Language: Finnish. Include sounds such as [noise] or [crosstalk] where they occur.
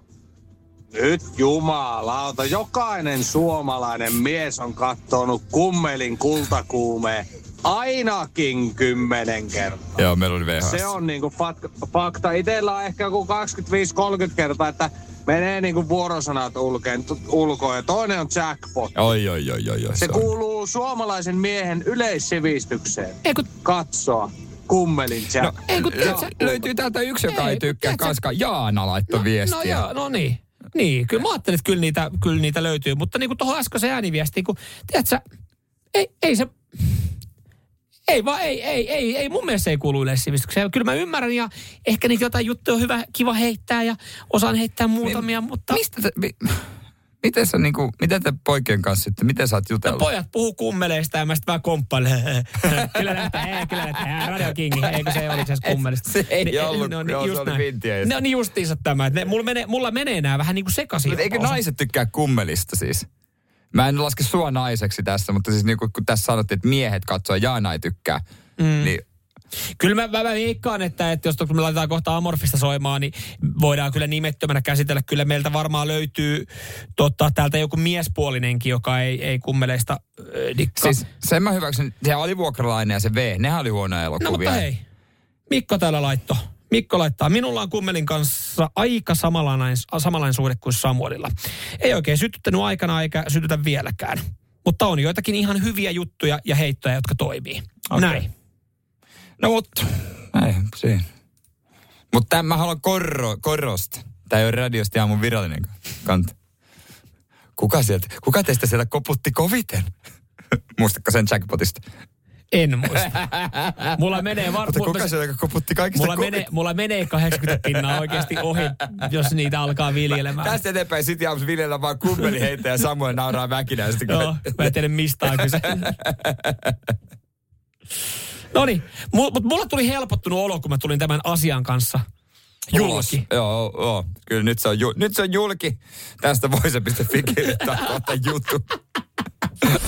Nyt jumalauta, jokainen suomalainen mies on kattonut kummelin kultakuumeen ainakin kymmenen kertaa. Joo, meillä oli VHS. Se on niinku fak- fakta. Itellä on ehkä joku 25-30 kertaa, että menee niinku vuorosanat ulkeen, t- ulkoon ja toinen on jackpot. Oi, oi, oi, oi, oi. Se on. kuuluu suomalaisen miehen yleissivistykseen. Ei kun, Katsoa kummelin No, jackpot. Ei, kun lö- tiedätkö- löytyy täältä yksi, joka ei, Ei, kun tykkää. tiedätkö- Kanska Jaana laittoi no, viestiä. no, joo, no niin. Niin, kyllä mä ajattelin, että kyllä niitä, kyllä niitä löytyy. Mutta niin kuin tuohon äskeiseen ääniviestiin, kun tiedätkö, ei, ei se... Ei vaan, ei, ei, ei, ei, mun mielestä se ei kuulu yleissivistykseen. Kyllä mä ymmärrän ja ehkä niitä jotain juttuja on hyvä, kiva heittää ja osaan heittää muutamia, Niin. mutta... Mistä te, mi, [laughs] miten sä niinku, miten te poikien kanssa sitten, miten sä oot No jutellut? pojat puhuu kummeleista ja mä sitten vähän komppailen. [laughs] kyllä näyttää, ei, kyllä näyttää. Radio King, eikö se oliko se edes kummelista? Se ei Niin, ollut, joo, se oli näin. vintiä just. No niin justiinsa tämä. että Ne, mulla, menee, mulla menee nämä vähän niin kuin sekaisin. Mut Eikö osa. naiset tykkää kummelista siis? Mä en laske sua naiseksi tässä, mutta siis niinku, kun tässä sanottiin, että miehet katsoo Jaana ei tykkää, mm. niin Kyllä mä, mä, mä veikkaan, että, että jos to- kun me laitetaan kohta amorfista soimaan, niin voidaan kyllä nimettömänä käsitellä. Kyllä meiltä varmaan löytyy tota, täältä joku miespuolinenkin, joka ei, ei kummeleista äh, dikkaa. siis sen mä hyväksyn, se oli vuokralainen ja se V, nehän oli huonoja elokuvia. No mutta hei, Mikko täällä laitto. Mikko laittaa, minulla on kummelin kanssa aika samanlainen, samanlainen suhde kuin Samuelilla. Ei oikein sytyttänyt aikana eikä sytytä vieläkään. Mutta on joitakin ihan hyviä juttuja ja heittoja, jotka toimii. Okay. Näin. No mutta, ei, siinä. Mutta tämän mä haluan korro, korostaa. Tämä ei ole radiosta aamun virallinen ka- kanta. Kuka, sieltä, kuka teistä sieltä koputti koviten? [laughs] Muistatko sen jackpotista? [laughs] En muista. Mulla menee Mutta varmaan... kuka sieltä koputti kaikista Mulla menee, mulla menee 80 pinnaa oikeasti ohi, jos niitä alkaa viljelemään. Tästä eteenpäin City Arms viljellä vaan kummeli heittää ja Samuel nauraa väkinä. Sitten, kun- Joo, mä en tiedä mistä on kyse. No niin, mutta mulla tuli helpottunut olo, kun mä tulin tämän asian kanssa Ulos. julki. Joo, joo, kyllä nyt se on, ju- nyt se on julki. Tästä voi se pistä kirjoittaa kohta juttu.